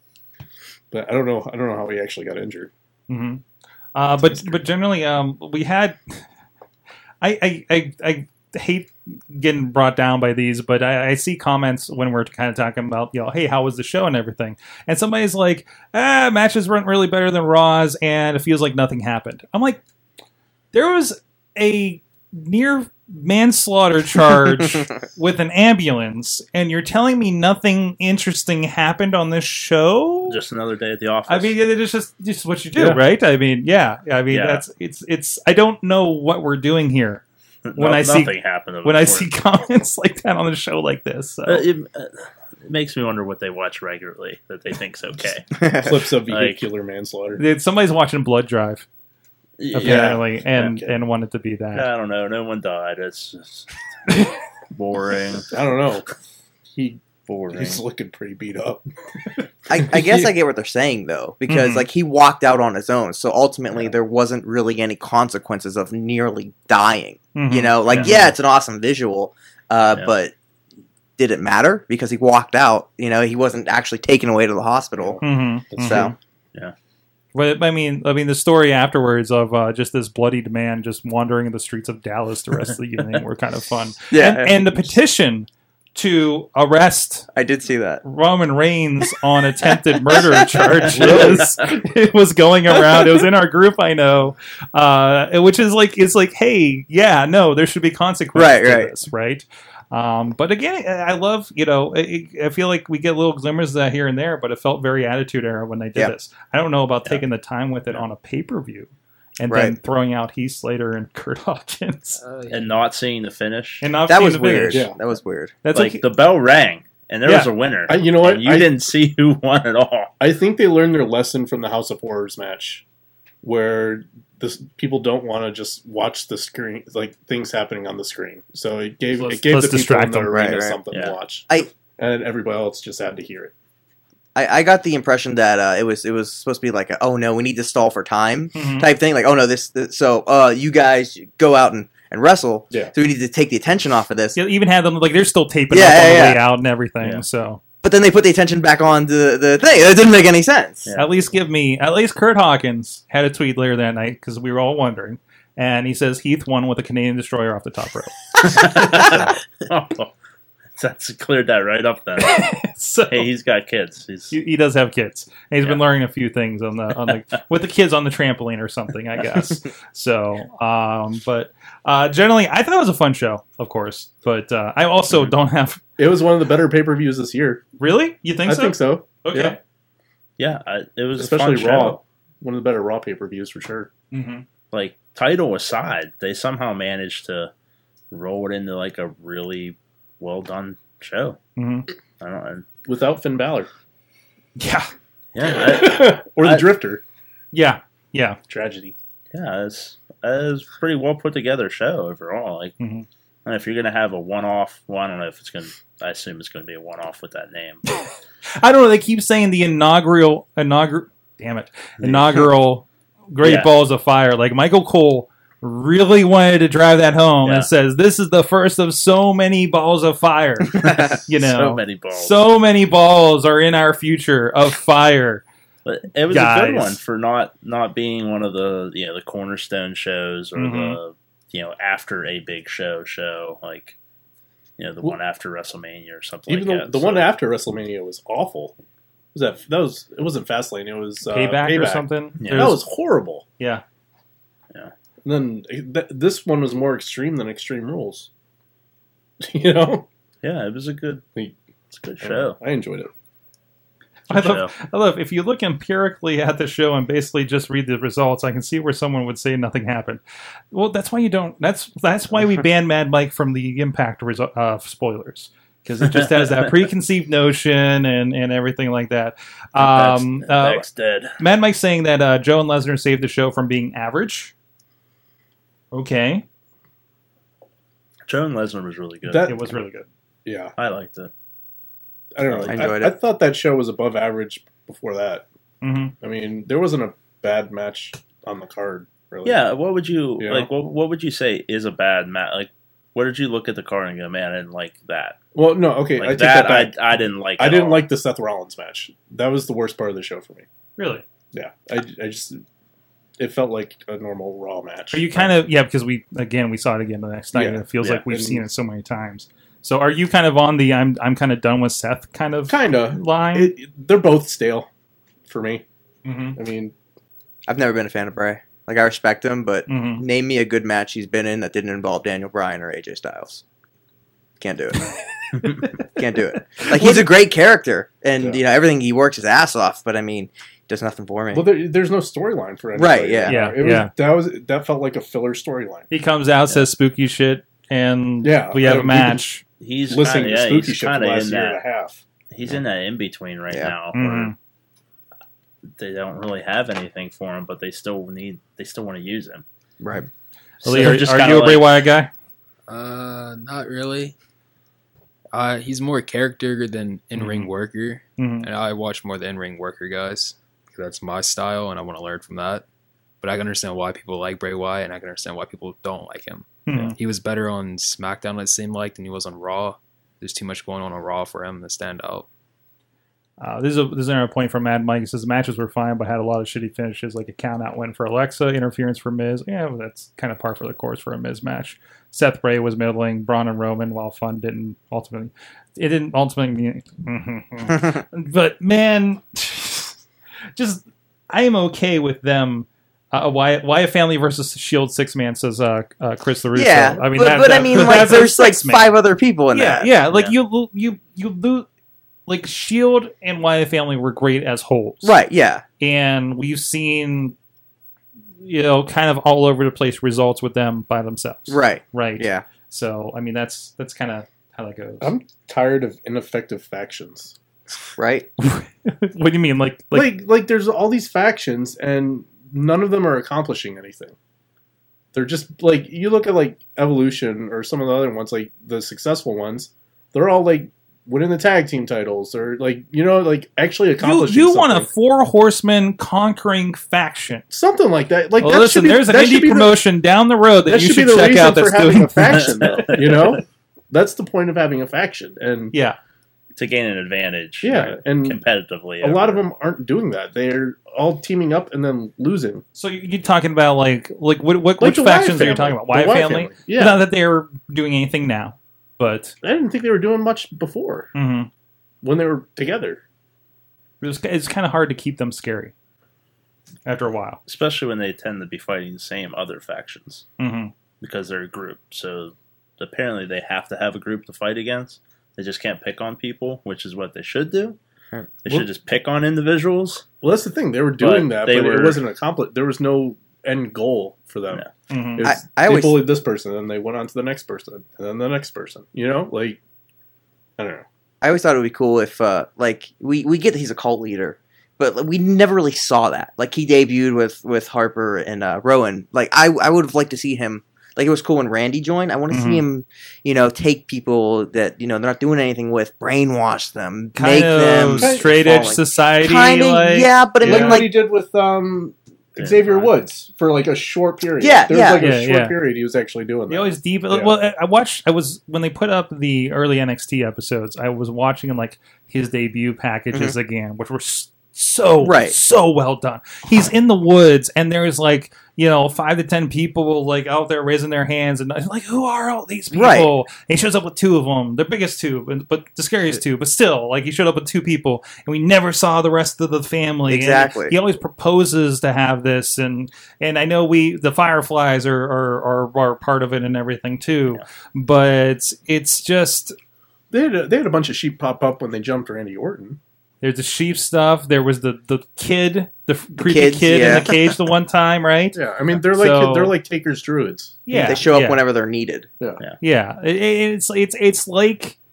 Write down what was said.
But I don't know. I don't know how he actually got injured. hmm Uh, but but generally, um, we had. I I, I I hate getting brought down by these, but I, I see comments when we're kind of talking about you know, hey, how was the show and everything, and somebody's like, ah, matches weren't really better than Raws, and it feels like nothing happened. I'm like, there was a near manslaughter charge with an ambulance, and you're telling me nothing interesting happened on this show? Just another day at the office. I mean, it is just just what you do, Yeah. right? I mean, yeah. I mean, Yeah. that's it's it's. I don't know what we're doing here when I see- nothing happened. of when I import. see comments like that on a show like this. So. Uh, it, uh, it makes me wonder what they watch regularly that they think's okay. Clips of Like- vehicular manslaughter. Dude, somebody's watching Blood Drive yeah, apparently, and Okay. and wanted to be that. I don't know. No one died. It's just boring. I don't know. He four ring. He's looking pretty beat up. I, I guess I get what they're saying though, because Mhm. like he walked out on his own, so ultimately there wasn't really any consequences of nearly dying. Mm-hmm. You know, like yeah, it's an awesome visual, uh, Yeah. but did it matter because he walked out? You know, he wasn't actually taken away to the hospital. hmm So But I mean, I mean, the story afterwards of uh, just this bloodied man just wandering the streets of Dallas the rest of the evening were kind of fun. yeah, And, and the petition to arrest I did see that. Roman Reigns on attempted murder charges. it was going around. It was in our group, I know. Uh, which is like, it's like, hey, yeah, no, there should be consequences Right, to right. this, right? Um, but again, I I love, you know, I, I feel like we get little glimmers of that here and there, but it felt very Attitude Era when they did Yeah. this. I don't know about taking the time with it on a pay per view and then Right. Uh, throwing out Heath Slater and Kurt Hawkins. and not seeing the finish. And not That seeing was the finish. weird. Yeah. That was weird. That's like like, the bell rang, and there was a winner. I, you know what? And you I- didn't see who won at all. I think they learned their lesson from the House of Horrors match, where this people don't want to just watch the screen, like things happening on the screen. So it gave Let's- it gave let's the people distract in the them. arena Right, right. something Yeah. to watch. I- and everybody else just had to hear it. I, I got the impression that uh, it was it was supposed to be like a, oh no, we need to stall for time Mhm. type thing. Like oh no, this, this so uh, you guys go out and, and wrestle. Yeah. So we need to take the attention off of this. Yeah, even had them like they're still taping Yeah, up on yeah, the yeah. way out and everything. Yeah. So But then they put the attention back on the the thing. It didn't make any sense. Yeah. at least give me at least Kurt Hawkins had a tweet later that night because we were all wondering, and he says Heath won with a Canadian destroyer off the top rope. oh, that's cleared that right up then. so hey, he's got kids. He's he, he does have kids. And he's been Yeah. learning a few things on the on the with the kids on the trampoline or something, I guess. so, um, but uh, generally, I thought it was a fun show, of course. But uh, I Mm-hmm. also don't have It was one of the better pay per views this year. really. You think I so? think so. Okay. yeah. yeah. I, it was Especially a fun Raw, Show. one of the better Raw pay per views for sure. Mm-hmm. like title aside, they somehow managed to roll it into like a really well done show. hmm I don't. Without Finn Balor Yeah. Yeah, I, or the I- Drifter, Yeah. Yeah. tragedy. yeah. It's it's a pretty well put together show overall. Like, Mhm. and if you're gonna have a one off, well, I don't know if it's gonna. I assume it's gonna be a one off with that name. I don't know. They keep saying the inaugural inaugural. Damn it, inaugural Great Yeah. Balls of Fire. Like Michael Cole really wanted to drive that home Yeah. and says this is the first of so many balls of fire. You know, so many balls. So many balls are in our future of fire. But it was a Guys. good one for not not being one of the you know the cornerstone shows or Mm-hmm. the you know after a big show show like you know the Well- one after WrestleMania or something. Even like the, that. the So- one after WrestleMania was awful. Was that that was it wasn't Fastlane? It was uh, payback, or Payback. something. Yeah. There's- That was horrible. yeah. And then th- this one was more extreme than Extreme Rules. you know, yeah, it was a good Wait. it's a good show. I enjoyed it. I Good love, I love. If you look empirically at the show and basically just read the results, I can see where someone would say nothing happened. Well, that's why you don't. That's that's why we ban Mad Mike from the Impact resu- uh, spoilers because it just has that preconceived notion and and everything like that. Um, That's- uh, that's dead. Mad Mike's saying that uh, Joe and Lesnar saved the show from being average. Okay, Joe and Lesnar was really good. That- it was really good. Yeah, I liked it. I don't know. I I, enjoyed I it. thought that show was above average before that. hmm I mean, there wasn't a bad match on the card. Really. Yeah, what would you Yeah. like? What what would you say is a bad match? Like, where did you look at the card and go, man, I didn't like that? Well, no. Okay, Like I take that, that, back. I I didn't like. I, at didn't all. like the Seth Rollins match. That was the worst part of the show for me. Really. Yeah, I, I just it felt like a normal Raw match. Are you kind of yeah? Because we again we saw it again the next night, Yeah, and it feels yeah. like we've And- seen it so many times. So are you kind of on the I'm I'm kind of done with Seth kind of kind of? line? They're both stale for me. hmm I mean, I've never been a fan of Bray. Like I respect him, but hmm name me a good match he's been in that didn't involve Daniel Bryan or AJ Styles. Can't do it. Can't do it. Like he's a great character, and Yeah. you know everything he works his ass off. But I mean, does nothing for me. well, there, there's no storyline for anybody. Right, yeah. Yeah, It was, yeah. That was that felt like a filler storyline. He comes out, says spooky shit, and Yeah, we have I- a match. He's kinda- Listening yeah, to spooky he's shit for the kinda last in year that. and a half. he's in that in between right Yeah. now Mhm. where they don't really have anything for him, but they still need they still want to use him. right. So Lee, they're are, just are kinda you a Bray like- Wyatt guy? Uh, not really. Uh, he's more character than in ring worker, Mhm. and I watch more the in ring worker guys because that's my style, and I want to learn from that. But I can understand why people like Bray Wyatt, and I can understand why people don't like him. Mhm. He was better on SmackDown, it seemed like, than he was on Raw. There's too much going on on Raw for him to stand out. Uh, this is a, this is another point from Mad Mike. He says the matches were fine, but had a lot of shitty finishes, like a count out win for Alexa, interference for Miz. Yeah, well, that's kind of par for the course for a Miz match. Seth Bray was middling. Braun and Roman, while fun, didn't ultimately it didn't ultimately. but man, just I am okay with them. Uh, why? Why a family versus Shield six man says uh, uh, Chris LaRusso. yeah, I mean, but, that- but I that- mean, like, that's a there's like six-man. five other people in yeah, that. Yeah, like Yeah. you lo- you you lose like Shield E and Wyatt family were great as wholes. Right, yeah. And we've seen you know, kind of all over the place results with them by themselves. Right, Right. yeah. So I mean that's that's kinda how that goes. I'm tired of ineffective factions. Right? what do you mean? Like like, Like, like there's all these factions and none of them are accomplishing anything. They're just like you look at like Evolution or some of the other ones, like the successful ones. They're all like winning the tag team titles or like you know like actually you, accomplishing. you want a something. four horsemen conquering faction. something like that. Like Well, that listen, should be, there's an that should indie be the- promotion down the road that, that you should be should, the check reason out for that's having doing a faction, though. You know, that's the point of having a faction, and Yeah. to gain an advantage. yeah, uh, and competitively. a lot of over- them aren't doing that. They're all teaming up and then losing. So you- you're talking about like like what, what Like which the Wyatt factions are you family. talking about? The Wyatt, Wyatt family? family. Yeah. Not that they're doing anything now, but I didn't think they were doing much before mhm. when they were together. it's, it's kind of hard to keep them scary after a while. especially when they tend to be fighting the same other factions hmm because they're a group. So apparently they have to have a group to fight against. They just can't pick on people, which is what they should do. Right. They should just pick on individuals. Well, that's the thing; they were doing But that, they but were- it wasn't accomplished. There was no end goal for them. Yeah. hmm It was, I- I they always- bullied this person, and they went on to the next person, and then the next person. You know, like I don't know. I always thought it would be cool if, uh, like, we, we get that he's a cult leader, but we never really saw that. Like, he debuted with, with Harper and uh, Rowan. Like, I, I would have liked to see him. Like, it was cool when Randy joined. I want to Mhm. see him, you know, take people that, you know, they're not doing anything with, brainwash them, Kind make of them. straight edge falling. society, Kind of, like yeah, but I Like mean, Yeah. what like, he did with um, Yeah. Xavier Woods for like a short period. Yeah, there was yeah. like a Yeah, short yeah. period he was actually doing They that. always deep. Yeah. Well, I- I watched. I was when they put up the early NXT episodes. I was watching like his debut packages again, which were s- so Mm-hmm. Right. so well done. He's in the woods, and there's like you know five to ten people like out there raising their hands, and I'm like who are all these people? Right. And he shows up with two of them, the biggest two, but, but the scariest two. But still, like he showed up with two people, and we never saw the rest of the family. And Exactly. he always proposes to have this, and and I know we the Fireflies are are, are, are part of it and everything too, but it's just They had a, they had a bunch of sheep pop up when they jumped Randy Orton. there's the sheep stuff. There was the the kid, the, f creepy kids, kid yeah. in the cage the one time, right? Yeah, I mean they're like So- they're like Taker's druids. Yeah, they show up yeah. whenever they're needed. Yeah, It- it- it's it's it's like,